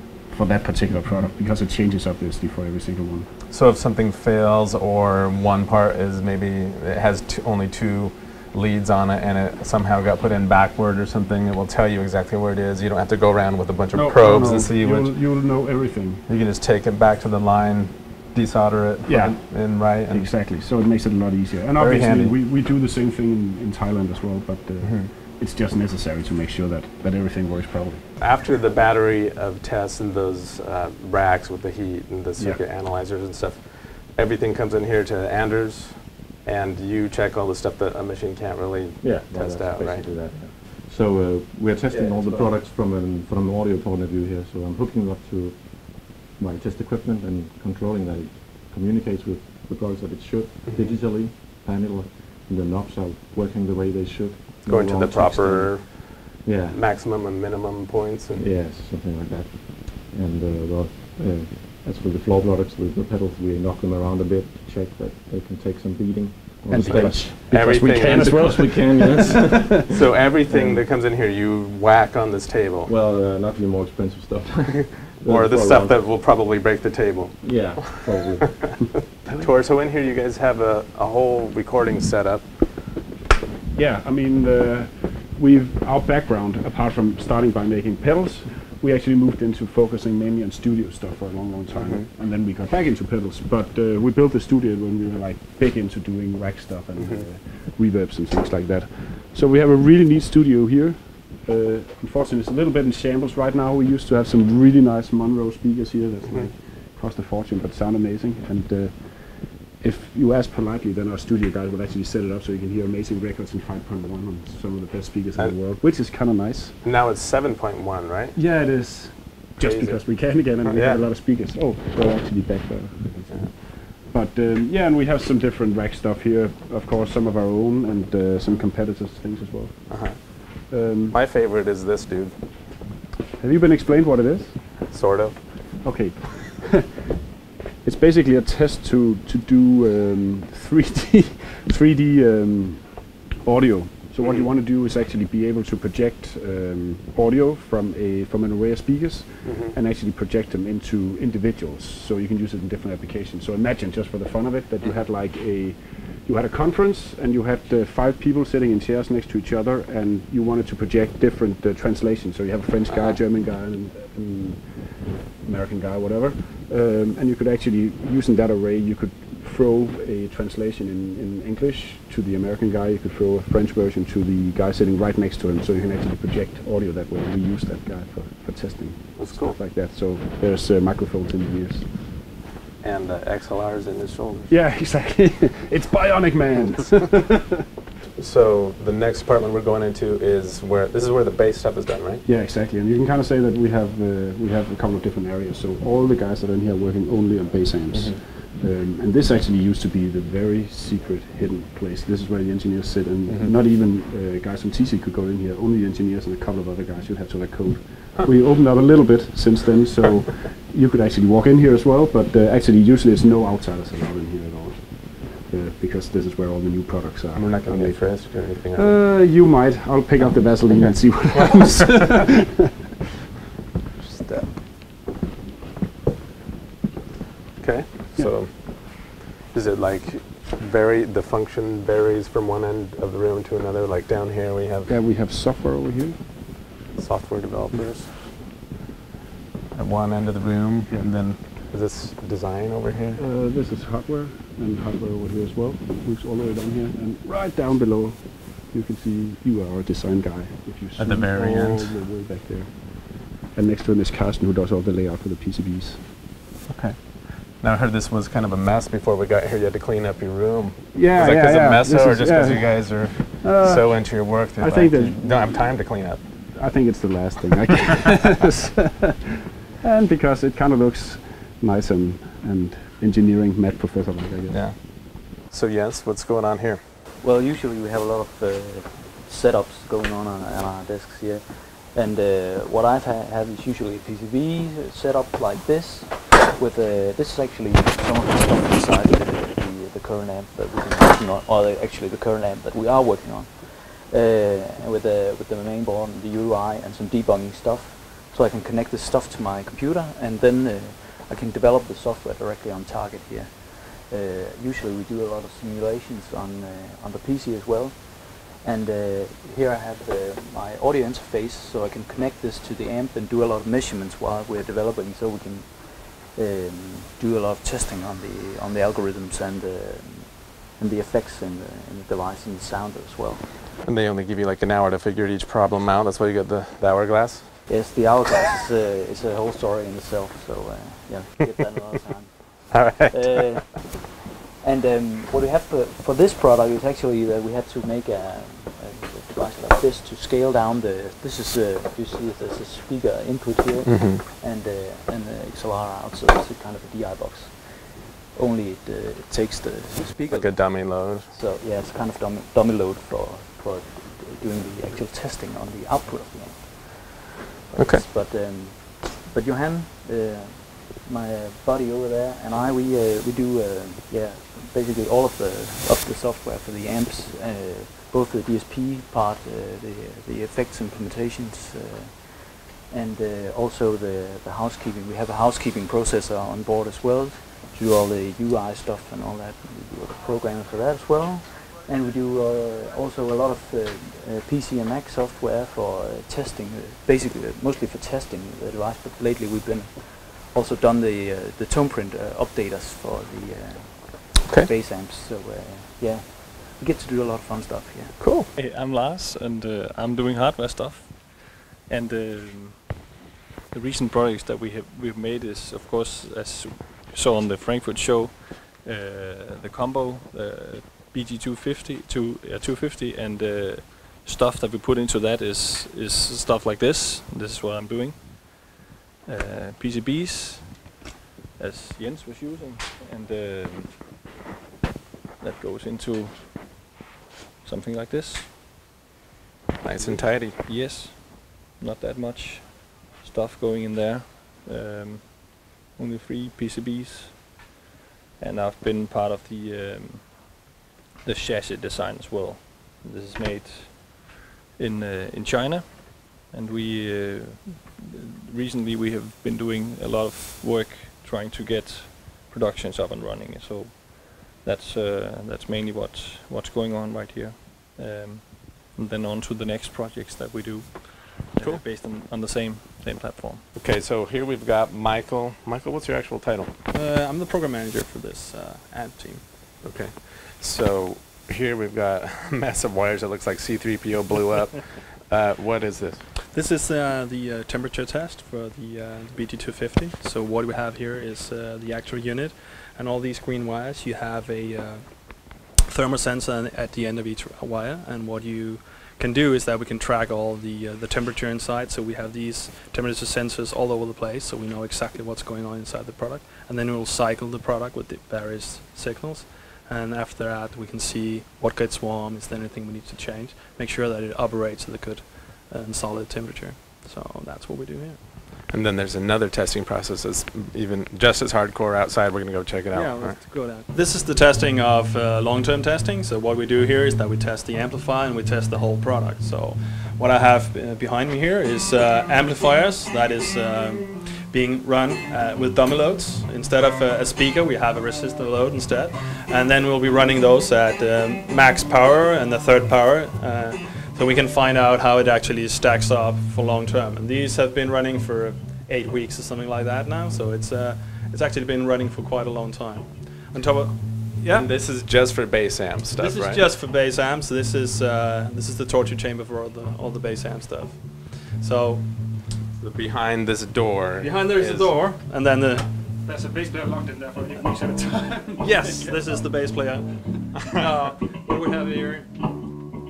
for that particular product, because it changes obviously for every single one. So if something fails or one part is maybe it has only two leads on it and it somehow got put in backward or something, it will tell you exactly where it is. You don't have to go around with a bunch of probes and see you'll, which. you'll know everything. You can just take it back to the line, desolder it, Yeah. and in right, and Exactly. So it makes it a lot easier. And Very obviously, handy. we, we do the same thing in, in Thailand as well, but uh, Mm-hmm. it's just necessary to make sure that, that everything works properly. after the battery of tests and those uh, racks with the heat and the circuit analyzers and stuff, everything comes in here to Anders, and you check all the stuff that a machine can't really Yeah, test that's out, right? that. yeah. So uh, we're testing Yeah, all the products from an from an audio point of view here. So I'm hooking up to my test equipment and controlling that it communicates with the products that it should Mm-hmm. digitally. Panel and the knobs are working the way they should. No Going to the proper yeah. maximum and minimum points. And Yes, something like that. And uh, well, uh, as for the floor products, the, the pedals, we knock them around a bit to check that they can take some beating And because-. Because we Everything can as well. Because we can, yes. So everything that comes in here, you whack on this table, well, uh, not the more expensive stuff. or the stuff that will probably break the table. Yeah, probably. Tor, so in here you guys have a, a whole recording setup. Yeah, I mean, uh, we've our background, apart from starting by making pedals, we actually moved into focusing mainly on studio stuff for a long, long time, Mm-hmm. and then we got back into pedals. But uh, we built the studio when we were like big into doing rack stuff and Mm-hmm. uh, reverbs and things like that. So we have a really neat studio here. Uh, unfortunately, it's a little bit in shambles right now. We used to have some really nice Monroe speakers here that like cost a fortune but sound amazing. And uh, if you ask politely, then our studio guys will actually set it up so you can hear amazing records in 5.1 on some of the best speakers in Uh, the world, which is kind of nice. Now it's 7.1, right? Yeah, it is. Just because we can again and we Yeah. have a lot of speakers. Oh, they're actually back there. But um, yeah, and we have some different rack stuff here. Of course, some of our own and uh, some competitors' things as well. Uh-huh. Um, My favorite is this dude, have you been explained what it is? sort of. Okay. it's basically a test to to do um, 3D 3D um, audio. So what you want to do is actually be able to project um, audio from a from an array of speakers and actually project them into individuals. So you can use it in different applications. So imagine just for the fun of it that you had like a you had a conference and you had uh, five people sitting in chairs next to each other and you wanted to project different uh, translations. So you have a French guy, German guy, and, and American guy, whatever. Um, and you could actually, using that array, you could throw a translation in, in English to the American guy. You could throw a French version to the guy sitting right next to him, so you can actually project audio that way. We use that guy for, for testing. That's stuff like that. So there's uh, microphones in the ears. And uh, XLRs in his shoulders. Yeah, exactly. it's Bionic Man. So the next department we're going into is where this is where the bass stuff is done, right? yeah, exactly. And you can kind of say that we have uh, we have a couple of different areas. So all the guys that are in here are working only on bass amps. Um, and this actually used to be the very secret hidden place. This is where the engineers sit, and not even uh, guys from TC could go in here. Only the engineers and a couple of other guys. You'd have to like code. We opened up a little bit since then, so you could actually walk in here as well. But uh, actually, usually it's no outsiders allowed in here at all, uh, because this is where all the new products are. We're not going to are get frisked or anything. Uh, you might. I'll pick up the Vaseline and see what happens. we? Step. Okay. So is it like vary the function varies from one end of the room to another. Like down here, we have Yeah, we have software over here. software developers at one end of the room, Yeah. and then is this design over here? Uh, this is hardware, and hardware over here as well. Moves all the way down here, and right down below, you can see you are our design guy. If you At the zoom very all end. the way back there. And next to him is Carsten, who does all the layout for the PCBs. Okay. Now I heard this was kind of a mess before we got here. You had to clean up your room. Yeah, was that yeah, because yeah. of Mesa, This or is- just because yeah. you guys are Uh, so into your work that I like, think that- you don't have time to clean up? I think it's the last thing I guess. and because it kind of looks nice and, and engineering math professor like, I guess. Yeah. So yes, what's going on here? Well, usually we have a lot of uh, setups going on on, on our desks here. And uh, what I've ha- had is usually a PCB set up like this. With uh, this is actually some of the stuff inside the, the, current amp that been working on, or actually the current amp that we are working on. Uh, with the with the main board, the UI, and some debugging stuff, so I can connect this stuff to my computer, and then uh, I can develop the software directly on target here. Uh, usually we do a lot of simulations on uh, on the PC as well. And uh, here I have uh, my audio interface, so I can connect this to the amp and do a lot of measurements while we're developing, so we can um, do a lot of testing on the on the algorithms and uh, and the effects in the, in the device and the sound as well. And they only give you like an hour to figure each problem out. That's why you got the, the hourglass. Yes, the hourglass is, uh, is a whole story in itself, so uh, yeah, get that another time. All right. Uh, and um, what we have for, for this product is actually that we had to make a, a device like this to scale down the. This is uh, you see there's a speaker input here Mhm. and uh, and the XLR out, so it's a kind of a DI box. Only it, uh, it takes the speaker. Like a dummy load. So yeah, it's kind of dummy, dummy load for for doing the actual testing on the output of the amp. But Okay. But um, but Johan, uh, my buddy over there, and I, we uh, we do uh, yeah basically all of the of the software for the amps, uh, both the DSP part, uh, the the effects implementations. Uh, and uh, also the, the housekeeping. We have a housekeeping processor on board as well to do all the UI stuff and all that. We do the programming for that as well. And we do uh, also a lot of uh, uh, PC and Mac software for uh, testing, uh, basically uh, mostly for testing the device. But lately we've been also done the uh, the tone print uh, updaters for the uh, Okay. bass amps. So uh, yeah, we get to do a lot of fun stuff. Yeah. Cool. Hey, I'm Lars, and uh, I'm doing hardware stuff. And um, the recent projects that we have we've made is, of course, as you saw on the Frankfurt show, uh, the combo, uh, BG250 to uh, 250, and uh, stuff that we put into that is is stuff like this. This is what I'm doing. Uh, PCBs, as Jens was using, and um, that goes into something like this. Nice and tidy. Yes, not that much stuff going in there. Um, only three PCBs, and I've been part of the um, the chassis design as well. This is made in uh, in China, and we uh, recently we have been doing a lot of work trying to get productions up and running. So that's uh, that's mainly what what's going on right here. Um, and then on to the next projects that we do, uh, based on, on the same same platform. Okay, so here we've got Michael. Michael, what's your actual title? Uh, I'm the program manager for this uh, ad team. Okay. So here we've got massive wires that looks like C3PO blew up. uh, what is this? This is uh, the uh, temperature test for the, uh, BT250. So what we have here is uh, the actual unit, and all these green wires. You have a uh, thermal sensor at the end of each wire, and what you can do is that we can track all the uh, the temperature inside. So we have these temperature sensors all over the place, so we know exactly what's going on inside the product, and then we'll cycle the product with the various signals. And after that, we can see what gets warm. Is there anything we need to change? Make sure that it operates at a good and solid temperature. So that's what we do here. And then there's another testing process that's even just as hardcore outside. We're going to go check it out. Yeah, let's go down. This is the testing of uh, long-term testing. So what we do here is that we test the amplifier and we test the whole product. So what I have uh, behind me here is uh, amplifiers. That is um, being run uh, with dummy loads. Instead of uh, a speaker, we have a resistor load instead. And then we'll be running those at um, max power and the third power. So we can find out how it actually stacks up for long term. And these have been running for eight weeks or something like that now. So it's, uh, it's actually been running for quite a long time. On top of, yeah. And this is just for bass amp stuff, This is right? just for bass amps. This is uh, this is the torture chamber for all the all the bass amp stuff. So So behind this door. behind there is the door, and then the There's a bass player locked in there for eight weeks at a time. yes, this is the bass player. uh, what we have here.